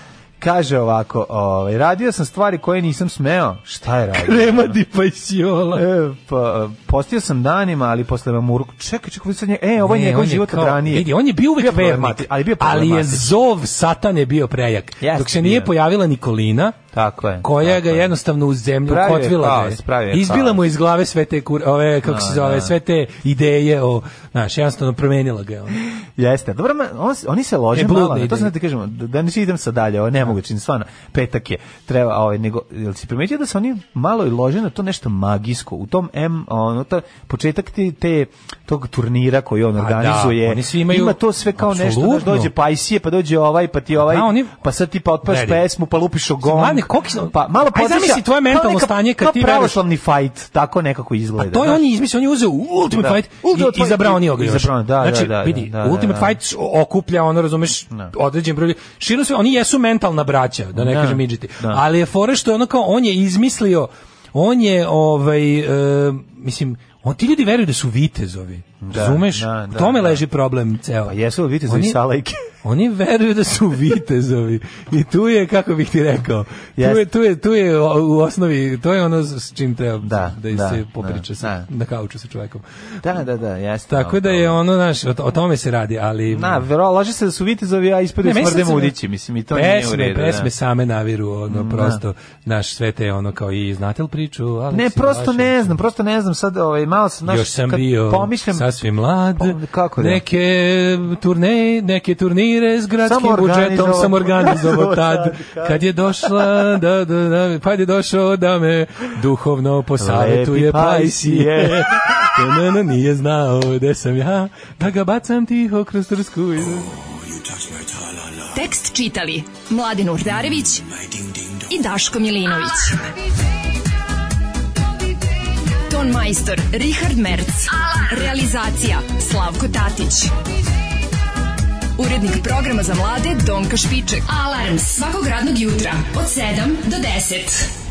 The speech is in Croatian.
Kaže ovako, ovaj, radio sam stvari koje nisam smeo. Šta je radio? Remadi pa i siola. E, pa, postio sam danima, ali posle mamurku, čekaj, čekaj, sad nje, e, ovo je Ne, njegov on je život kao- od ranije. Vidi, on je bio uvek vernik, problemati- ali bio ali je problematičan. zov satane bio prejak. Jeste Dok se nije bio. pojavila Nikolina, Tako je. koja tako ga jednostavno u zemlju Pravio je kotvila haos, ga pravio je. je Izbila haos. mu iz glave sve te kur, ove kako se zove, sve te ideje o, znaš, jednostavno promenila ga je ona. Jeste. Dobro, ma, on, s- oni se lože E, bludne malo, na to ideje. sam da ti kažemo, da, da ne idem sa dalje, ovo je nemoguće, stvarno, petak je, treba, ovaj, nego, jel si primetio da se oni malo i lože na to nešto magijsko, u tom M, ono, ta, početak te, te, tog turnira koji on Pa da, organizuje, oni svi imaju- ima to sve kao nešto, Apsolutno. da dođe Pajsije, pa dođe ovaj, pa ti ovaj, Da, oni- pa sad ti pa otpaš Veri. pesmu, pa lupiš o gong, Mlade, koliki su- pa malo Aj, zamisli tvoje mentalno stanje kad ti veruješ. veruješ- pravoslavni fight, tako nekako izgleda. A to je znaš. on je izmislio, on je uzeo Ultimate Da. Fight Ultimate i Fight izabrao i- on igra. izabrao, da, da, znači, da, da, vidi, da, da, Ultimate da. Fight s- okuplja, ono, razumeš, određen broj. ljudi. Širno sve, oni jesu mentalna braća, da ne Da. kažem midžeti. Da. Ali je fore što je ono kao, on je izmislio, on je, ovaj, e, mislim, O, ti ljudi veruju da su vitezovi. Razumeš? da, da, U tome da. leži problem ceo. Pa jesu li vidite za Oni- salajke? Oni veruju da su vitezovi i tu je, kako bih ti rekao, tu Jeste. je, tu je, tu je o- u osnovi, to je ono s s čim treba Da, da, da, se popriča da, sa, da. na kauču sa čovekom. Da, da, da, jeste. Tako ali da to- je ono, znaš, o, o tome se radi, ali... Na, vero, laže se da su vitezovi, a ispade meni smrde sad se- mudići, mislim, i to nije u pesme, redu. da. pesme same naviru, ono, prosto, znaš, sve te ono kao i znate li priču? Ne, Aleksi prosto ne Miloševiću? znam, prosto ne znam, sad ovaj, malo sam, znaš, Još sam kad bio pomišljam, sasvim mlad, Pom- kako da? neke, turneje, neke turnire s gradskim Samo budžetom organizovao- sam organizovao tad, Kad- kad je došla, da, da, da, pa je došao da me duhovno Lepi posavetuje, pa i si je. je. Ne, ne, nije znao gde sam ja, da ga bacam tiho kroz trsku. Tekst čitali Mladin Urdarević i Daško Milinović. Ton majstor Richard Merc. Realizacija Slavko Tatić. Urednik programa za mlade Donka Špiček. Alarms svakog radnog jutra od 7 do 10.